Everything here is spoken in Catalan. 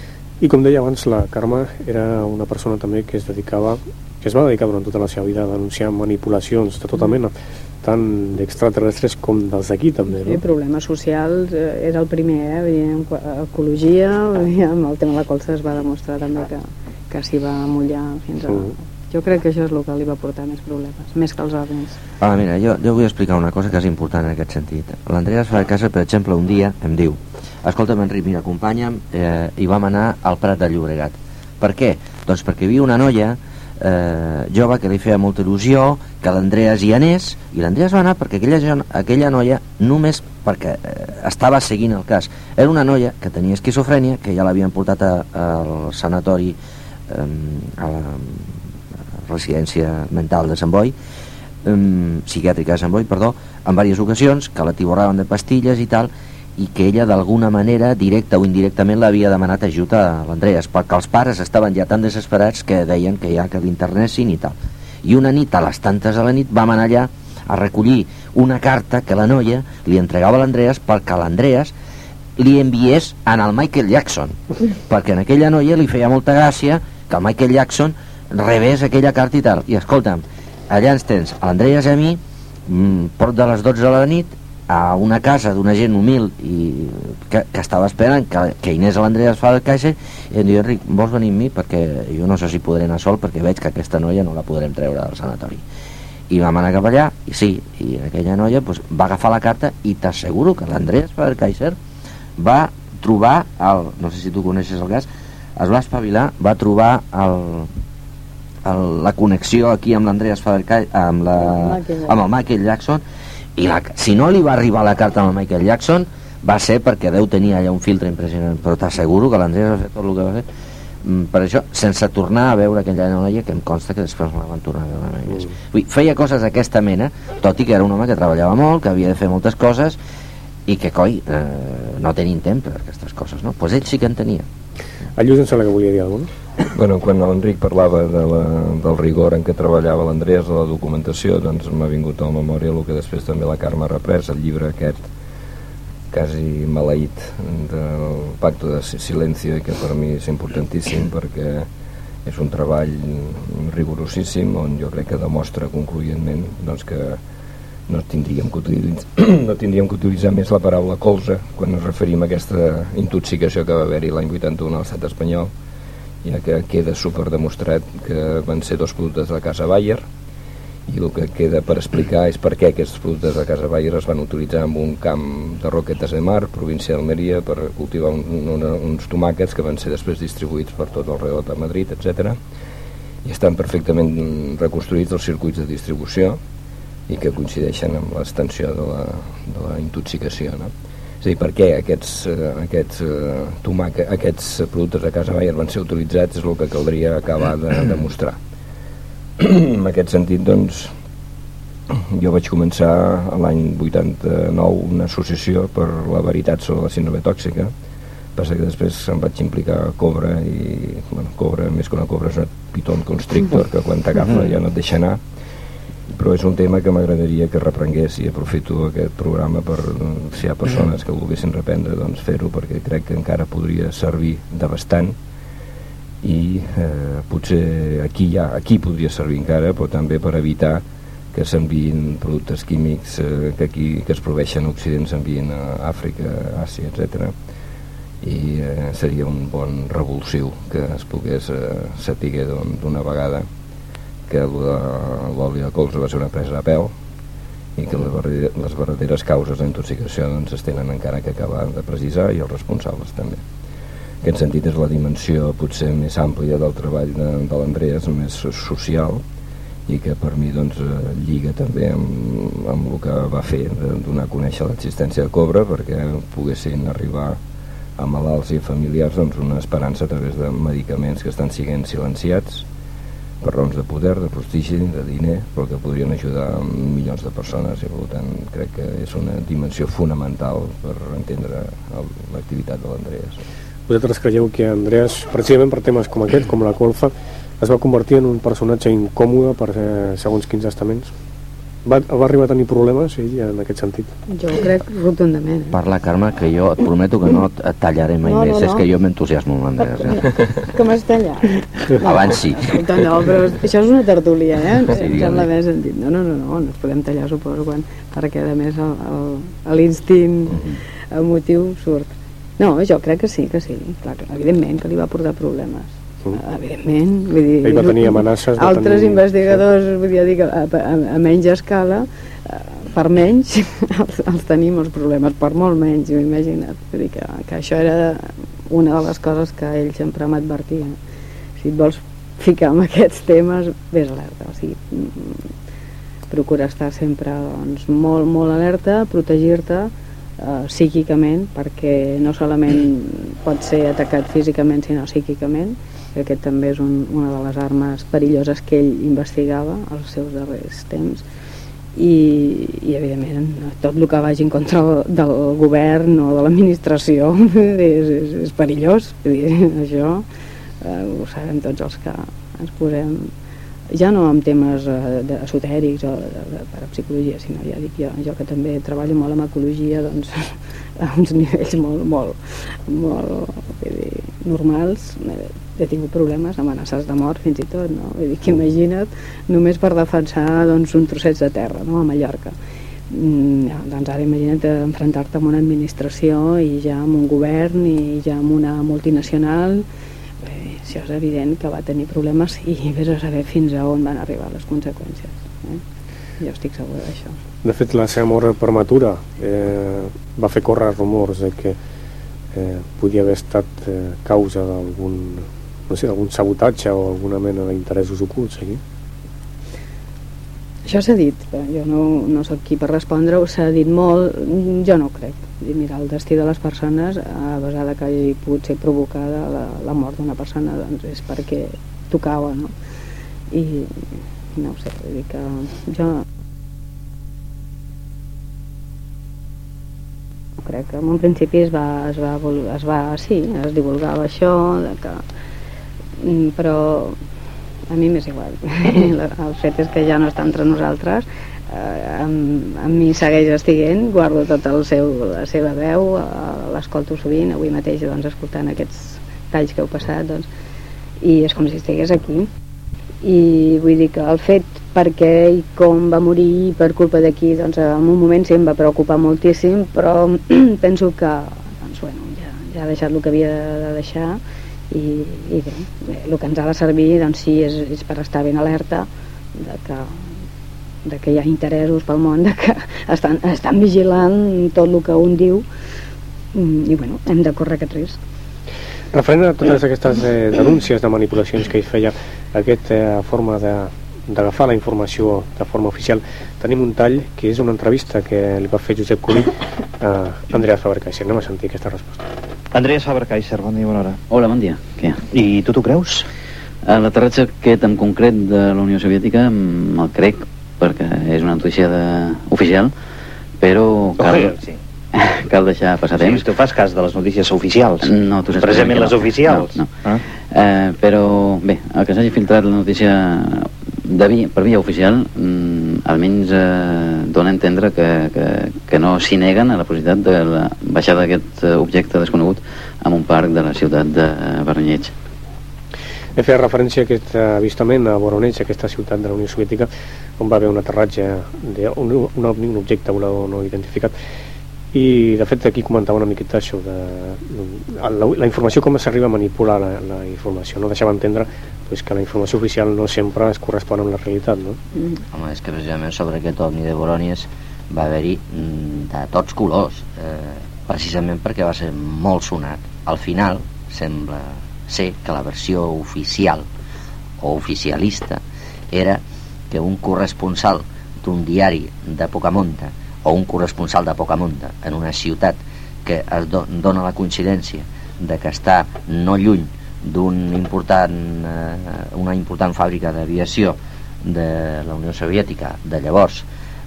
I com deia abans, la Carme era una persona també que es dedicava que es va dedicar durant tota la seva vida a denunciar manipulacions de tota mena, tant d'extraterrestres com dels d'aquí també. No? Sí, problemes socials eh, era el primer, eh? ecologia, amb el tema de la colza es va demostrar també que, que s'hi va mullar fins a... Mm jo crec que això és el que li va portar més problemes, més que els ovnis. Ah, mira, jo, jo vull explicar una cosa que és important en aquest sentit. L'Andrea fa de casa, per exemple, un dia em diu escolta'm, Enric, mira, acompanya'm eh, i vam anar al Prat de Llobregat. Per què? Doncs perquè hi havia una noia eh, jove que li feia molta il·lusió que l'Andreas hi anés i l'Andreas va anar perquè aquella, aquella noia només perquè eh, estava seguint el cas era una noia que tenia esquizofrènia que ja l'havien portat al sanatori eh, a la, residència mental de Sant Boi, um, psiquiàtrica de Sant Boi, perdó, en diverses ocasions, que la tiborraven de pastilles i tal, i que ella d'alguna manera, directa o indirectament, l'havia demanat ajut a l'Andreas, perquè els pares estaven ja tan desesperats que deien que ja que l'internessin i tal. I una nit, a les tantes de la nit, vam anar allà a recollir una carta que la noia li entregava a l'Andreas perquè l'Andreas li enviés en el Michael Jackson perquè en aquella noia li feia molta gràcia que el Michael Jackson rebés aquella carta i tal. I escolta'm, allà ens tens a l'Andreas i a mi, port de les 12 de la nit, a una casa d'una gent humil i que, que estava esperant que, que Inés a l'Andreas fa el caixa i em diu, Enric, vols venir amb mi? Perquè jo no sé si podré anar sol perquè veig que aquesta noia no la podrem treure del sanatori i vam anar cap allà i sí, i aquella noia pues, va agafar la carta i t'asseguro que l'Andreas Faber-Kaiser va trobar el, no sé si tu coneixes el cas es va espavilar, va trobar el, el, la connexió aquí amb l'Andreas Fabercai amb, la, amb el Michael Jackson i la, si no li va arribar la carta amb el Michael Jackson va ser perquè deu tenir allà un filtre impressionant però t'asseguro que l'Andreas va fer tot el que va fer mm, per això, sense tornar a veure aquella noia que em consta que després la van tornar a veure mai més. Mm. Vull, feia coses d'aquesta mena, tot i que era un home que treballava molt, que havia de fer moltes coses i que, coi, eh, no tenien temps per aquestes coses, no? Doncs pues ell sí que en tenia. El Lluís em sembla que volia dir alguna cosa. Bueno, quan l'Enric parlava de la, del rigor en què treballava l'Andrés, de la documentació, doncs m'ha vingut a la memòria el que després també la Carme ha reprès, el llibre aquest quasi maleït del Pacto de Silencio i que per mi és importantíssim perquè és un treball rigorosíssim on jo crec que demostra concloentment doncs, que no tindríem que, utilitzar, no tindríem que utilitzar més la paraula colza quan ens referim a aquesta intoxicació que va haver-hi l'any 81 a l'estat espanyol ja que queda super demostrat que van ser dos productes de la casa Bayer i el que queda per explicar és per què aquests productes de Casa Bayer es van utilitzar en un camp de Roquetes de Mar, província d'Almeria, per cultivar un, un, uns tomàquets que van ser després distribuïts per tot el redor de Madrid, etc. i estan perfectament reconstruïts els circuits de distribució i que coincideixen amb l'extensió de, la, de la intoxicació. No? És a dir, per què aquests, eh, aquests, eh, tomàquets, aquests productes de Casa Bayer van ser utilitzats és el que caldria acabar de demostrar. En aquest sentit doncs jo vaig començar l'any 89 una associació per la veritat sobre la síndrome tòxica. Passa que després em vaig implicar a Cobra i bueno, Cobra, més que una Cobra és una Python Constrictor que quan t'agafa ja no et deixa anar però és un tema que m'agradaria que reprengués i aprofito aquest programa per si hi ha persones que volguessin reprendre doncs fer-ho perquè crec que encara podria servir de bastant i eh, potser aquí ja aquí podria servir encara però també per evitar que s'enviïn productes químics eh, que aquí que es proveixen a Occident s'enviïn a Àfrica, Àsia, etc. i eh, seria un bon revulsiu que es pogués eh, saber d'una vegada que l'oli de colza va ser una presa de pèl i que les verdaderes causes d'intoxicació doncs, es tenen encara que acabar de precisar i els responsables també. Aquest sentit és la dimensió potser més àmplia del treball de, de l'Andreas, més social i que per mi doncs, eh, lliga també amb, amb el que va fer de donar a conèixer l'existència de Cobra perquè poguessin arribar a malalts i familiars doncs, una esperança a través de medicaments que estan siguent silenciats per raons de poder, de prestigi, de diner, però que podrien ajudar milions de persones i per tant crec que és una dimensió fonamental per entendre l'activitat de l'Andreas. Vosaltres creieu que Andreas, precisament per temes com aquest, com la colfa, es va convertir en un personatge incòmode per eh, segons quins estaments? Va, va arribar a tenir problemes ell en aquest sentit? Jo crec rotundament. Eh? Parla, Carme, que jo et prometo que no et tallaré mai no, més. No, no. És que jo m'entusiasmo amb l'Andrés. Eh? Que m'has tallat? Abans sí. No, però això és una tertúlia, eh? Sí, sembla bé sentit. No, no, no, no, no ens podem tallar, suposo, quan, perquè a més l'instint mhm. emotiu surt. No, jo crec que sí, que sí. Clar, evidentment que li va portar problemes. Evidentment. Vull dir, Ell va tenir amenaces de Altres tenir... investigadors, sí. vull dir, a, a, a menys escala, eh, per menys, els, els tenim els problemes, per molt menys, imagina't. Vull dir que, que això era una de les coses que ell sempre m'advertia. Si et vols ficar en aquests temes, vés alerta. O sigui, mm, procura estar sempre doncs, molt, molt alerta, protegir-te, eh, psíquicament perquè no solament pot ser atacat físicament sinó psíquicament que aquest també és un, una de les armes perilloses que ell investigava als seus darrers temps. I, i evidentment tot el que vagi en contra del govern o de l'administració. És, és, és perillós dir, això eh, ho sabem tots els que ens posem ja no amb temes eh, esotèrics o de, de, de psicologia, sinó ja dic jo, jo que també treballo molt amb ecologia, doncs a uns nivells molt, molt, molt dir, normals, he tingut problemes, amenaces de mort fins i tot, no? Vull dir que imagina't només per defensar doncs, un trosset de terra no? a Mallorca. Mm, ja, doncs ara imagina't enfrontar-te amb una administració i ja amb un govern i ja amb una multinacional això és evident que va tenir problemes i vés a saber fins a on van arribar les conseqüències eh? jo estic segura d'això de fet la seva mort prematura eh, va fer córrer rumors de que eh, podia haver estat eh, causa d'algun no sé, algun sabotatge o alguna mena d'interessos ocults aquí això s'ha dit, jo no, no sóc qui per respondre-ho, s'ha dit molt, jo no crec. I mira, el destí de les persones, a basada que hagi pogut ser provocada la, la mort d'una persona, doncs és perquè tocava, no? I no ho sé, vull dir que jo crec que en un principi es va, es va, es va sí, es divulgava això, de que, mm, però a mi m'és igual. El fet és que ja no està entre nosaltres eh, amb, amb mi segueix estiguent guardo tot el seu, la seva veu eh, l'escolto sovint avui mateix doncs, escoltant aquests talls que heu passat doncs, i és com si estigués aquí. I vull dir que el fet perquè i com va morir per culpa d'aquí doncs en un moment sí em va preocupar moltíssim però penso que doncs, bueno, ja, ja ha deixat el que havia de deixar i, i bé, bé, el que ens ha de servir doncs sí, és, és per estar ben alerta de que de que hi ha interessos pel món, de que estan, estan vigilant tot el que un diu mm, i bueno, hem de córrer aquest risc. Referent a totes aquestes eh, denúncies de manipulacions que hi feia aquesta eh, forma de d'agafar la informació de forma oficial tenim un tall que és una entrevista que li va fer Josep Cuní a Andrea Faber-Kaiser anem a sentir aquesta resposta Andrea Faber-Kaiser, bon dia, bona hora Hola, bon dia. Què? I tu t'ho creus? L'aterratge aquest en concret de la Unió Soviètica mm, el crec perquè és una notícia de... oficial però cal, Oje, sí. cal deixar passar Sí, temps. tu fas cas de les notícies oficials. No, tu saps Precisament no. les oficials. No, no. Ah? Eh, però bé, el que s'hagi filtrat la notícia de via, per via oficial mm, almenys eh, dona a entendre que, que, que no s'hi neguen a la possibilitat de la baixada d'aquest eh, objecte desconegut en un parc de la ciutat de Verneig. He fet referència a aquest avistament a Voronezh, aquesta ciutat de la Unió Soviètica, on va haver un aterratge d'un un, un objecte volador no identificat. I, de fet, aquí comentava una miqueta això de la, la informació, com s'arriba a manipular la, la informació. No deixava entendre pues, que la informació oficial no sempre es correspon amb la realitat, no? Mm. Home, és que precisament sobre aquest ovni de Borònies va haver-hi mm, de tots colors, eh, precisament perquè va ser molt sonat. Al final sembla ser que la versió oficial o oficialista era que un corresponsal d'un diari de Pocamonta o un corresponsal de Pocamonta en una ciutat que es do dona la coincidència de que està no lluny d'un important, eh, una important fàbrica d'aviació de la Unió Soviètica de llavors